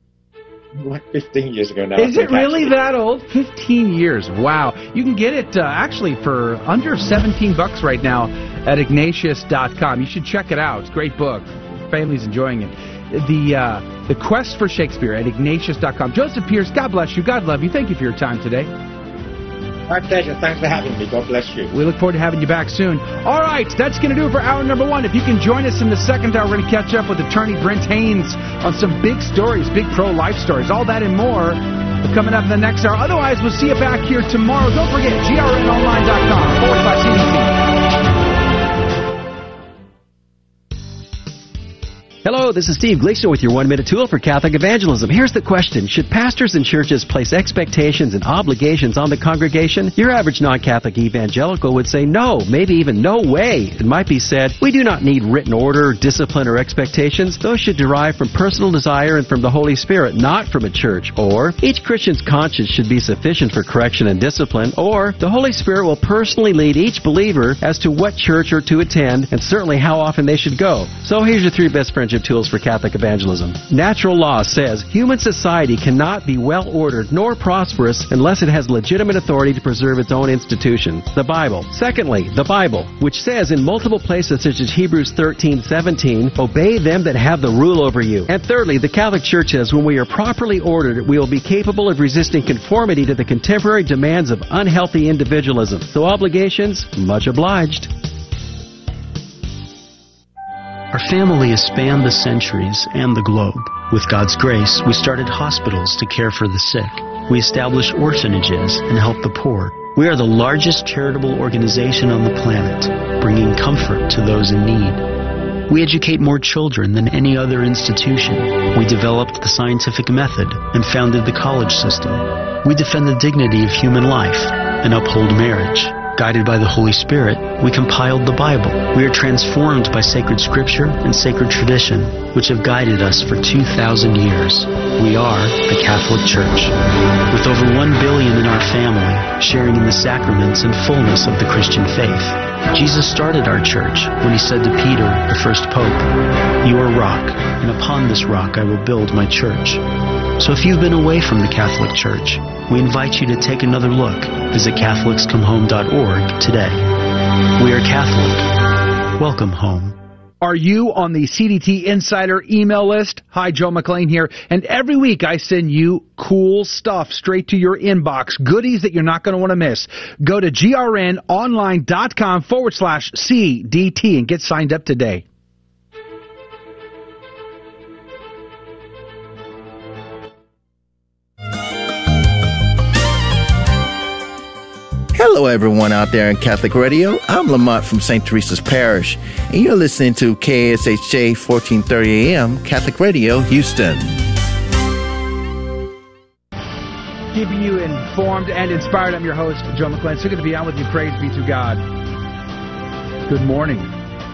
Like 15 years ago now. Is it really that old? 15 years. Wow. You can get it uh, actually for under 17 bucks right now at ignatius.com. You should check it out. It's a great book. Family's enjoying it. The uh, the Quest for Shakespeare at ignatius.com. Joseph Pearce, God bless you. God love you. Thank you for your time today. My pleasure. Thanks for having me. God bless you. We look forward to having you back soon. All right, that's going to do it for hour number one. If you can join us in the second hour, we're going to catch up with attorney Brent Haynes on some big stories, big pro-life stories. All that and more coming up in the next hour. Otherwise, we'll see you back here tomorrow. Don't forget, grnonline.com forward slash Hello, this is Steve Gleason with your one minute tool for Catholic evangelism. Here's the question Should pastors and churches place expectations and obligations on the congregation? Your average non Catholic evangelical would say no, maybe even no way. It might be said, We do not need written order, discipline, or expectations. Those should derive from personal desire and from the Holy Spirit, not from a church. Or, each Christian's conscience should be sufficient for correction and discipline. Or, the Holy Spirit will personally lead each believer as to what church or to attend and certainly how often they should go. So here's your three best friendship tools for Catholic evangelism. Natural law says human society cannot be well ordered nor prosperous unless it has legitimate authority to preserve its own institution, The Bible. Secondly, the Bible, which says in multiple places such as Hebrews 13, 17, obey them that have the rule over you. And thirdly, the Catholic Church says when we are properly ordered, we will be capable of resisting conformity to the contemporary demands of unhealthy individualism. So obligations, much obliged. Our family has spanned the centuries and the globe. With God's grace, we started hospitals to care for the sick. We established orphanages and helped the poor. We are the largest charitable organization on the planet, bringing comfort to those in need. We educate more children than any other institution. We developed the scientific method and founded the college system. We defend the dignity of human life and uphold marriage. Guided by the Holy Spirit, we compiled the Bible. We are transformed by sacred scripture and sacred tradition, which have guided us for 2,000 years. We are the Catholic Church. With over 1 billion in our family, sharing in the sacraments and fullness of the Christian faith. Jesus started our church when he said to Peter, the first pope, You are rock, and upon this rock I will build my church. So if you've been away from the Catholic Church, we invite you to take another look. Visit CatholicsComeHome.org today. We are Catholic. Welcome home. Are you on the CDT Insider email list? Hi, Joe McClain here. And every week I send you cool stuff straight to your inbox, goodies that you're not going to want to miss. Go to grnonline.com forward slash CDT and get signed up today. Hello, everyone out there in Catholic Radio. I'm Lamont from St. Teresa's Parish, and you're listening to KSHJ 1430 AM Catholic Radio, Houston. Keeping you informed and inspired. I'm your host, Joe McClain. So good to be on with you. Praise be to God. Good morning.